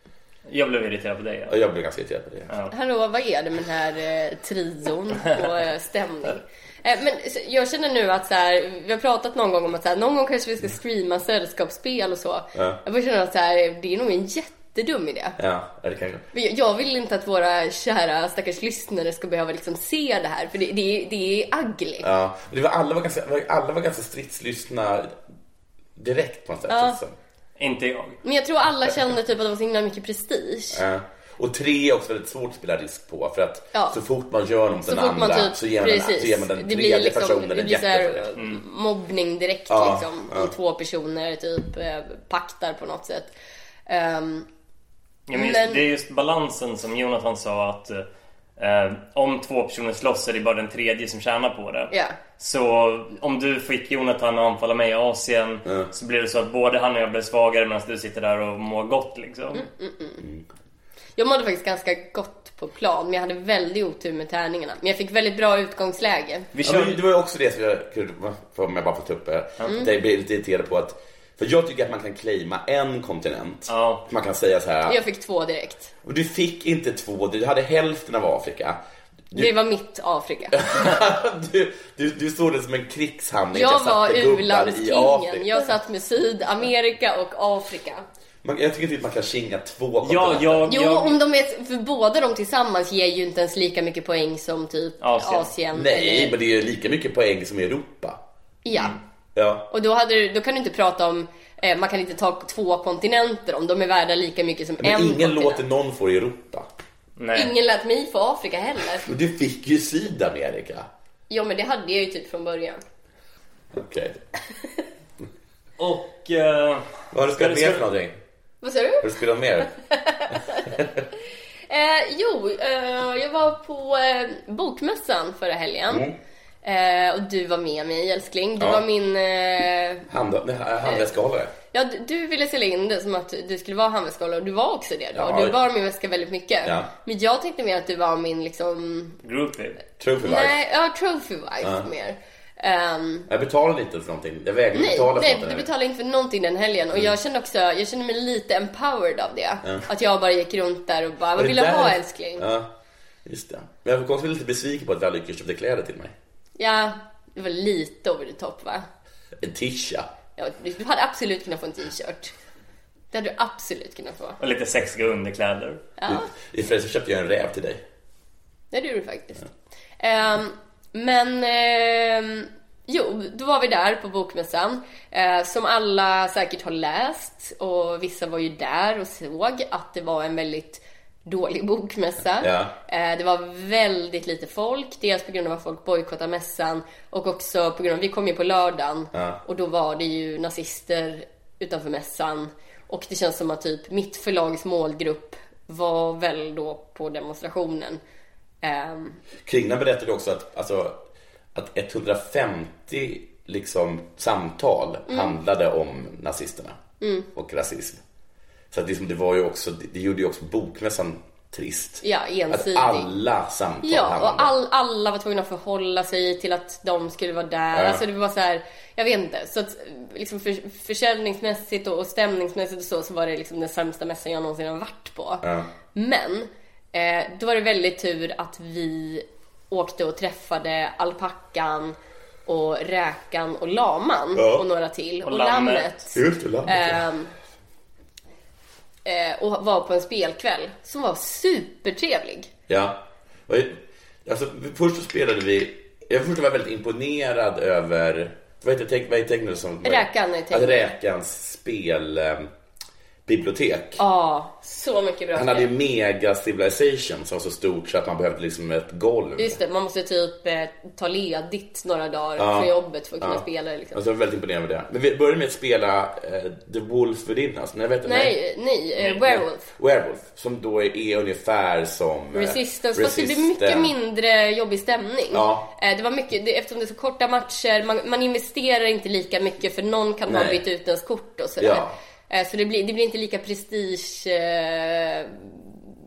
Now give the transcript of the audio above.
Jag blev irriterad på dig. Ja, jag blev ganska irriterad på dig. Hallå, vad är det med den här eh, trion på eh, stämning? Eh, men så- jag känner nu att så här, vi har pratat någon gång om att så här, någon gång kanske vi ska streama sällskapsspel och så. Ja. Jag bara känner att så här, det är nog en jättedum idé. Ja, ja, det kan jag. Men jag- Jag vill inte att våra kära stackars lyssnare ska behöva liksom se det här, för det, det, är- det är ugly. Ja, men det var, alla, var ganska, var- alla var ganska stridslystna direkt på något sätt. känns det som. Inte jag. Men jag tror alla kände typ att det var så himla mycket prestige. Ja. Eh, Och tre är också väldigt svårt att spela risk på för att Ja. så fort man gör något Så den fort man andra typ, så, ger man den, så ger man den det tredje blir liksom, personen det en blir så här, jättefördel. mobbning direkt Ja, liksom. ja. Om två personer typ eh, paktar på något sätt. Ehm, Ja, men just, Men- Det är just balansen som Jonathan sa att eh, om två personer slåss är det bara den tredje som tjänar på det. Ja. Så om du fick Jonathan att anfalla mig i Asien så blir det så att både han och jag blir svagare medan du sitter där och mår gott liksom. Mm, jag mådde faktiskt ganska gott på plan, men jag hade väldigt otur med tärningarna. Men jag fick väldigt bra utgångsläge. Vi Ja, kör... men det var ju också det som jag kunde, om jag bara får ta upp det. Mm. Jag blir lite irriterad på att, för jag tycker att man kan claima en kontinent. Ja. Man kan säga så här, Jag fick två direkt. och du fick inte två, du hade hälften av Afrika. Du, Det var mitt Afrika. du, du, du såg det som en krigshandling. att Jag var satte gubbar i Afrika. u-landskingen. Jag satt med Sydamerika och Afrika. Man, jag tycker typ man kan tjinga två Ja, kontinenter. jag, Jo, jag, om de är, för båda de tillsammans ger ju inte ens lika mycket poäng som typ Asien. Asien. Nej, eller- men det är ju lika mycket poäng som i Europa. Ja. Ja. Och då, hade, du- då kan du inte prata om, eh, man kan inte ta två kontinenter om de är värda lika mycket som Men en ingen kontinent. låter någon få i Europa. nej. Ingen lät mig få Afrika heller. Men du fick ju Sydamerika. Jo, men det hade jag ju typ från början. Okej. Och... eh, Vad har du Ska spelat du- mer ska för du- någonting? Vad sa du? Har du spelat mer? Eh, jo, eh, jag var på eh, bokmässan förra helgen. Eh, och du var med mig älskling. Du Mm. Ja. var min... Eh, Hand- nej, äh, Handväskhållare? Ja, du, du ville sälja in det som att du skulle vara handväskhållare och du var också det då. Ja. Du var min väska väldigt mycket. Ja. Men jag tänkte mer att du var min liksom... groupie. True for life? Nej, ja, trophy wife mer. Ehm, Jag betalade inte för någonting. Jag vägrade Nej, betala för nej någonting. du betalade inte för någonting den helgen och jag kände också, jag kände mig lite empowered av det. Att jag bara gick runt där och bara, vad det vill du ha där- älskling? Ja. Ja, just det. Men jag var konstigt lite besviken på att jag aldrig köpte kläder till mig. det var lite over the top va? En tisha. Ja, du hade absolut kunnat få en t-shirt. Det hade du absolut kunnat få. Och lite sexiga underkläder. Ja, I fredags köpte jag en räv till dig. det gjorde du faktiskt. Ehm, men, ehm, jo, då var vi där på bokmässan. eh, som alla säkert har läst och vissa var ju där och såg att det var en väldigt dålig bokmässa. Ja. Eh, Det var väldigt lite folk, dels på grund av att folk bojkottade mässan och också på grund av, vi kom ju på lördagen Ja. och då var det ju nazister utanför mässan och det känns som att typ mitt förlags målgrupp var väl då på demonstrationen. Ehm, Kringla berättade också att, alltså, att 150 liksom, samtal Mm. handlade om nazisterna och rasism. Så att liksom, det, var ju också, det- det gjorde ju också bokmässan trist. Ja, att ensidig. alla samtal Ja, handlade och all, alla var tvungna att förhålla sig till att de skulle vara där. Ja. Alltså det var så här, jag vet inte. Så att, liksom för, försäljningsmässigt och, och stämningsmässigt och så, så var det liksom den sämsta mässan jag någonsin har varit på. Men, eh, då var det väldigt tur att vi åkte och träffade alpackan och räkan och laman Ja. och några till. Och, lammet. lammet. Just det, landet, ja. Ehm, eh, och var på en spelkväll som var supertrevlig. Ja. Och, alltså, först så spelade vi... Jag först var väldigt imponerad över... Vad heter Teg- vad heter Tegnér som... Räkan är Tegnér. Att Räkans eh, spelbibliotek. Ja, så mycket bra Han spel. hade ju Mega Civilization som var så stort så att man behövde liksom ett golv. Just det, man måste typ eh, ta ledigt några dagar Ja. från jobbet för att kunna Ja. spela det, liksom. Alltså, jag var väldigt imponerad över det. Men vi började med att spela eh, The Wolf Within Us. Nej, vet du, Nej, nej, eh, Werewolf. Werewolf. Som då är ungefär som... eh, Resistance, fast det blev mycket Resistance. mindre jobbig stämning. Ja. Eh, Det var mycket, det, eftersom det är så korta matcher, man, man investerar inte lika mycket för någon kan ha Nej. bytt ut ens kort och sådär. Ja. Eh, Så det blir, det blir inte lika prestige... Eh,